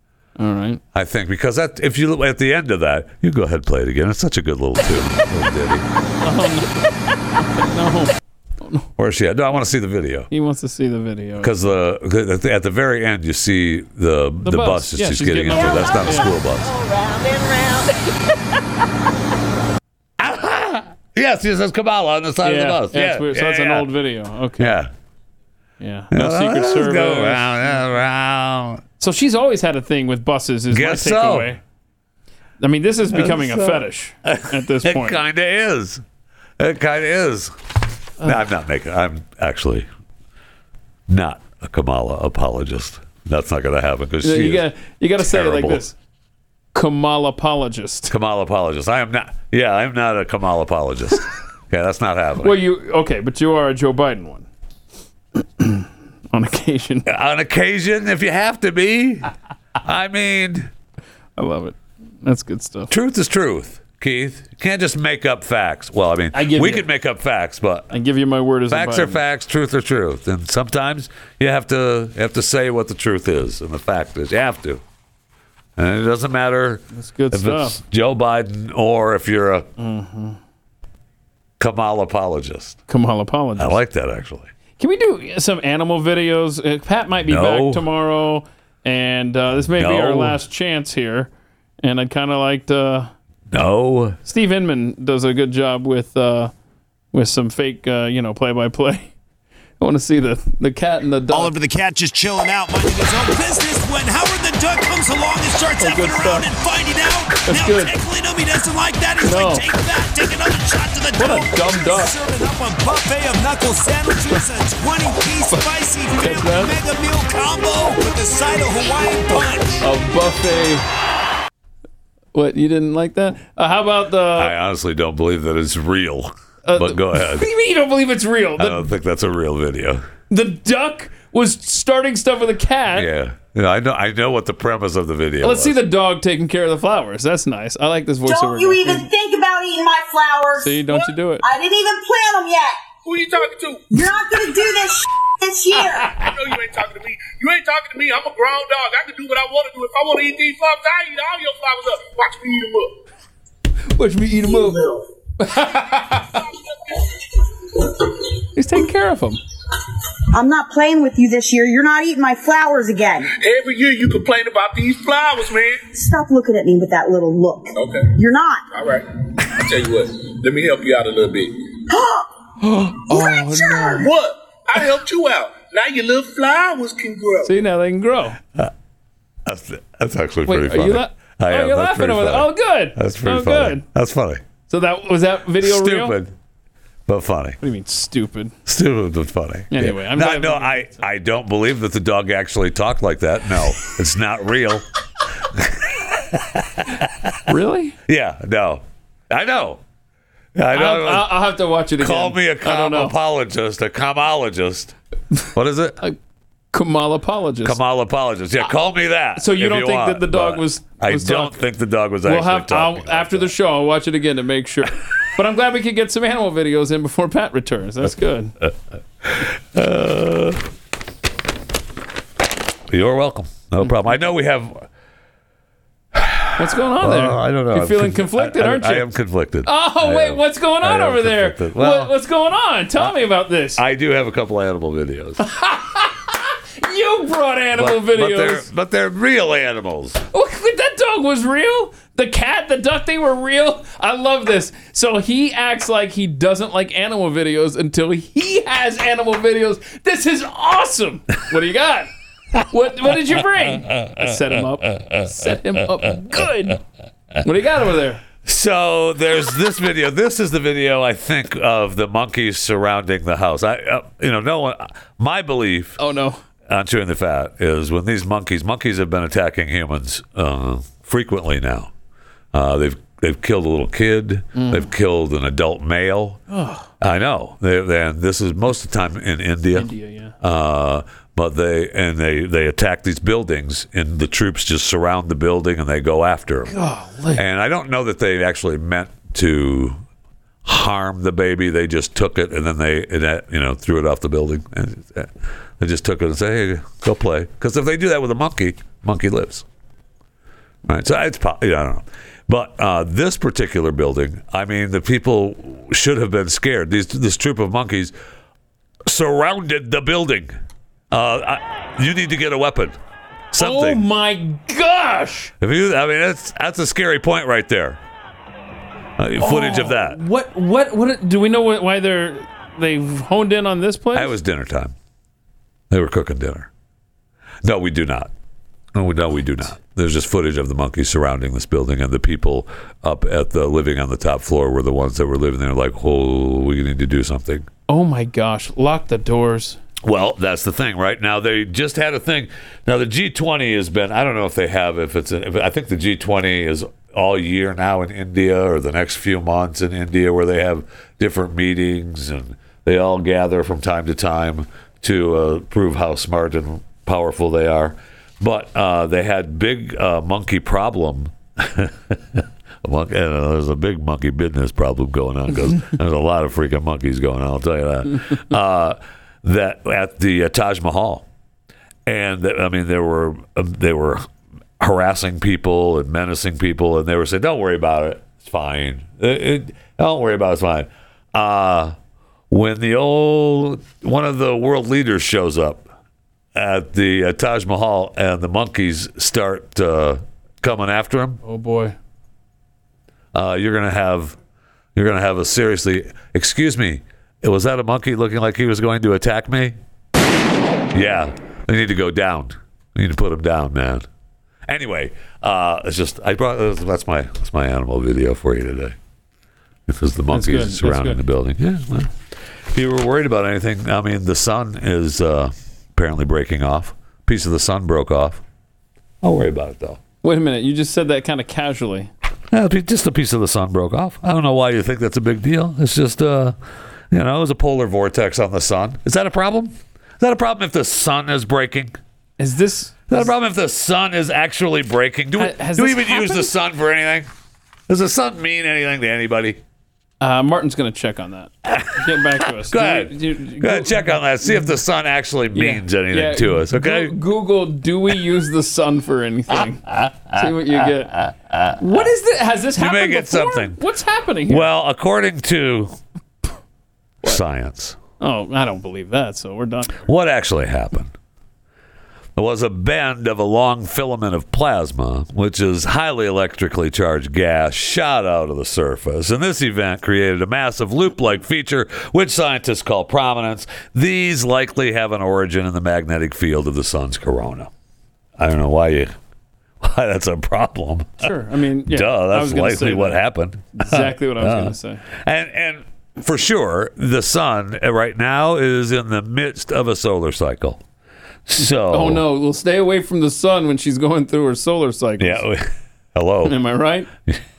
All right. I think because that if you look at the end of that, you go ahead and play it again. It's such a good little tune. little ditty. No, Where's she at? No, I want to see the video he wants to see the video. because the, the- at the- at the very end you see the the, bus. bus that Yeah, she's she's getting, getting into. on the That's not a bus. school bus. Round and round. Yes, yes, that's Kabbalah on the side yeah, of the bus. yeah, Yeah, it's weird. so yeah, that's an yeah. old video. Okay. Yeah. Yeah. No Secret Let's Service. Go round and round. So she's always had a thing with buses. Is Guess my so. takeaway. I mean, this is becoming a so. fetish at this it point. kind of is. It kind of is. no, I'm not making. I'm actually not a Kamala apologist. That's not going to happen because Yeah, she you is gotta- you gotta say it like terrible. this. Kamala apologist. Kamala apologist. I am not. Yeah, I'm not a Kamala apologist. yeah, that's not happening. Well, you okay, but you are a Joe Biden one. on occasion. On occasion, if you have to be. I mean, I love it. That's good stuff. Truth is truth, Keith. You can't just make up facts. Well, I mean, I give we you- could make up facts, but I give you my word as a facts are Bible. facts, truth are truth, and sometimes you have to you have to say what the truth is and the fact is. You have to, and it doesn't matter good if it's stuff. Joe Biden or if you're a Kamala apologist. Kamala apologist. I like that actually. Can we do some animal videos? Uh, Pat might be No. back tomorrow, and uh, this may be our No. last chance here. And I'd kind of like to. No. Steve Inman does a good job with uh, with some fake, uh, you know, play by play. I want to see the the cat and the dog. Oliver the cat just chilling out, minding his own business when Howard the Duck comes along and Oh, starts effing around and finding out. now That's good. tickling him, he doesn't like that. He's like, take that, take another shot to the What a dog. dumb duck. Serving up a buffet of knuckle sandwiches, a 20-piece spicy family mega meal combo with a side of Hawaiian punch. A buffet. What you didn't like that? Uh, how about the? I honestly don't believe that it's real, Uh, but go What ahead. do you mean you don't believe it's real? I The, don't think that's a real video. the duck was starting stuff with a cat. Yeah. Yeah, I know. I know what the premise of the video. Let's was. see the dog taking care of the flowers. That's nice. I like this voiceover. Don't you guy. even think about eating my flowers. See, don't you do it. I didn't even plant them yet. Who are you talking to? You're not going to do this this year. I know you ain't talking to me. You ain't talking to me. I'm a grown dog. I can do what I want to do. If I want to eat these flowers, I eat all your flowers up. Watch me eat them up. Watch me eat him up. He's taking care of them. I'm not playing with you this year. You're not eating my flowers again. Every year you complain about these flowers, man. Stop looking at me with that little look. Okay. You're not. All right. I tell you what. Let me help you out a little bit. oh, no. What? I helped you out. Now your little flowers can grow. See now they can grow. That's, that's actually Wait, pretty are funny. you la- I Oh, am. you're laughing That's pretty over there. funny. Oh, good. That's pretty Oh, funny. good. That's funny. So that was that video real? stupid, but funny. What do you mean stupid? Stupid but funny. Anyway, I'm no, glad no, I, I don't believe that the dog actually talked like that. No, it's not real. really? Yeah. No, I know. I know. I'll, I'll- I'll have to watch it again. Call me a I don't know. comapologist, a comologist. What is it? a Kamalapologist. comolapologist. Yeah, call me that. So you if don't think want, that the dog but was- I was don't talking? think the dog was We'll actually have talking. I'll, after the show. I'll watch it again to make sure. but I'm glad we could get some animal videos in before Pat returns. That's good. Uh, you're welcome. Hmm. No problem. I know we have. What's going on there? Well, Uh, I don't know. You're I'm feeling conf- conflicted, I- I- aren't you? I am conflicted. Oh I wait, am. what's going I on am over there? conflicted. Well- what, what's going on? Tell me about this. I do have a couple animal videos. You brought animal but, But they're, videos. but they're real animals. Wait, that dog was real. The cat, the duck, they were real. I love this. So he acts like he doesn't like animal videos until he has animal videos. This is awesome. What do you got? What What did you bring? I set him up. Set him up good. What do you got over there? So there's this video. This is the video I think of the monkeys surrounding the house. I, uh, you know, no one. My belief. Oh no. On Uh, chewing the fat is when these monkeys. Monkeys have been attacking humans uh, frequently now. Uh, they've they've killed a little kid. Mm. They've killed an adult male. Ugh. I know. They, they, and this is most of the time in India. India, yeah. Uh, but they and they they attack these buildings, and the troops just surround the building and they go after them. And I don't know that they actually meant to harm the baby. They just took it and then they and that, you know threw it off the building. And uh, they just took it and said, "Hey, go play." Because if they do that with a monkey, monkey lives. Right. So it's po- yeah, I don't know. But uh, this particular building, I mean, the people should have been scared. These this troop of monkeys surrounded the building. Uh, I, you need to get a weapon. Something. Oh my gosh! If you, I mean, that's that's a scary point right there. Uh, footage of that. What? What? What? Do we know what, why they're they've honed in on this place? That was dinner time. They were cooking dinner. No, we do not. No, we, no, we do not. There's just footage of the monkeys surrounding this building, and the people up at the living on the top floor were the ones that were living there. Like, oh, we need to do something. Oh my gosh! Lock the doors. Well, that's the thing, right? Now they just had a thing. Now the G20 has been. I don't know if they have. If it's. If, I think the G20 is all year now in India, or the next few months in India, where they have different meetings and they all gather from time to time to uh, prove how smart and powerful they are. But uh, they had big uh, monkey problem. A monkey, and, uh, there's a big monkey business problem going on because there's a lot of freaking monkeys going on. I'll tell you that. Uh, that at the uh, Taj Mahal, and th- I mean there were um, they were harassing people and menacing people, and they were saying, "Don't worry about it. It's fine. It- it- don't worry about it. It's fine." Uh, when the old one of the world leaders shows up at the uh, Taj Mahal, and the monkeys start uh, coming after him, Oh boy. uh, you're gonna have you're gonna have a seriously excuse me was that a monkey looking like he was going to attack me yeah they need to go down they need to put him down man anyway uh it's just i brought that's my that's my animal video for you today because the That's good, monkeys that's surrounding good. the building yeah well if you were worried about anything i mean the sun is uh apparently breaking off piece of the sun broke off don't worry about it though Wait a minute. You just said that kind of casually. yeah, it'd be just a piece of the sun broke off. I don't know why you think that's a big deal. It's just, uh, you know, it was a polar vortex on the sun. Is that a problem? Is that a problem if the sun is breaking? Is this is that a problem if the sun is actually breaking? Do we, Ha- has do we this even use the happened? sun for anything? Does the sun mean anything to anybody? Uh, Martin's going to check on that. Get back to us. Go ahead. You- Go ahead, check on that. See if the sun actually means anything Yeah, to us. Okay. Goo- Google, do we use the sun for anything? See what you get. What is this? Has this You may happened get before? something. What's happening here? Well, according to science. oh, I don't believe that, so we're done. What actually happened was a bend of a long filament of plasma, which is highly electrically charged gas, shot out of the surface. And this event created a massive loop like feature, which scientists call prominence. These likely have an origin in the magnetic field of the sun's corona. I don't know why you. Why that's a problem. Sure. I mean, yeah, Uh, Duh, I that's was gonna say likely what that. happened. Exactly what I was Uh, going to say. And and for sure, the sun uh, right now is in the midst of a solar cycle. So Oh, no. We'll stay away from the sun when she's going through her solar cycle. Yeah. Hello. Am I right?